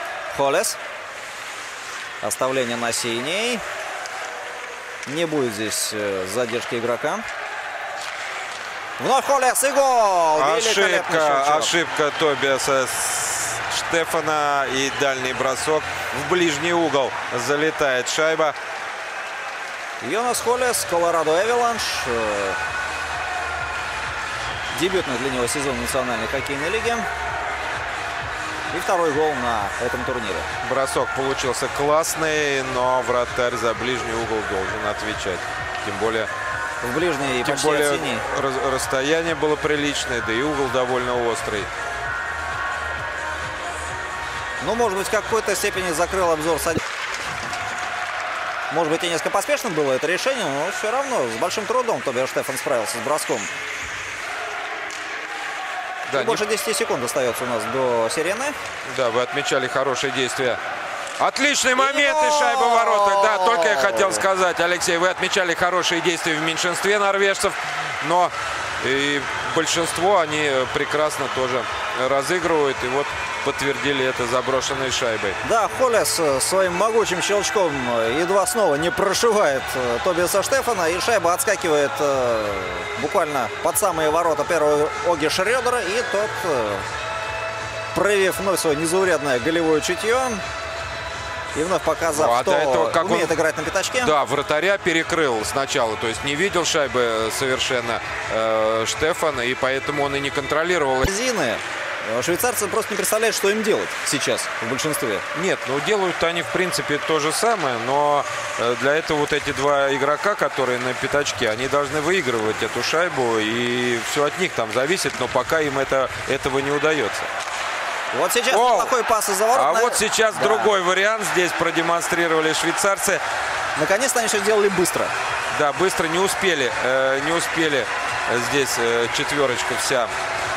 Холлес. Оставление на синий. Не будет здесь э, задержки игрока. Вновь Холлес и гол! Ошибка, ошибка Тобиаса Штефана и дальний бросок в ближний угол. Залетает шайба. Йонас Холлес, Колорадо Эвеланш. Э, Дебютный для него сезон национальной хоккейной лиге. И второй гол на этом турнире. Бросок получился классный, но вратарь за ближний угол должен отвечать. Тем более, В ближней и тем более раз- расстояние было приличное, да и угол довольно острый. Ну, может быть, в какой-то степени закрыл обзор Может быть, и несколько поспешным было это решение, но все равно с большим трудом Тобиас Штефан справился с броском. Да, Чуть больше 10 секунд остается у нас до сирены. Да, вы отмечали хорошие действия. Отличный момент и шайба в воротах. Да, только я хотел сказать, Алексей, вы отмечали хорошие действия в меньшинстве норвежцев, но и большинство они прекрасно тоже разыгрывают. И вот подтвердили это заброшенной шайбой. Да, Холлес э, своим могучим щелчком э, едва снова не прошивает э, Тобиаса Штефана. И шайба отскакивает буквально под самые ворота первого Оги Шредера. И тот, проявив вновь свое незаурядное голевое чутье, и вновь показав, Ну, а что этого как он- умеет играть на пятачке. Да, вратаря перекрыл сначала, то есть не видел шайбы совершенно э, Штефана, и поэтому он и не контролировал. Зины. Э, Швейцарцы просто не представляют, что им делать сейчас в большинстве. Нет, ну делают они в принципе то же самое, но э, для этого вот эти два игрока, которые на пятачке, они должны выигрывать эту шайбу, и все от них там зависит, но пока им это, этого не удается. Вот сейчас О! неплохой пас из-за ворот. А На- вот сейчас Да. другой вариант здесь продемонстрировали швейцарцы. Наконец-то они все сделали быстро. Да, быстро не успели, э, не успели э, здесь э, четверочка вся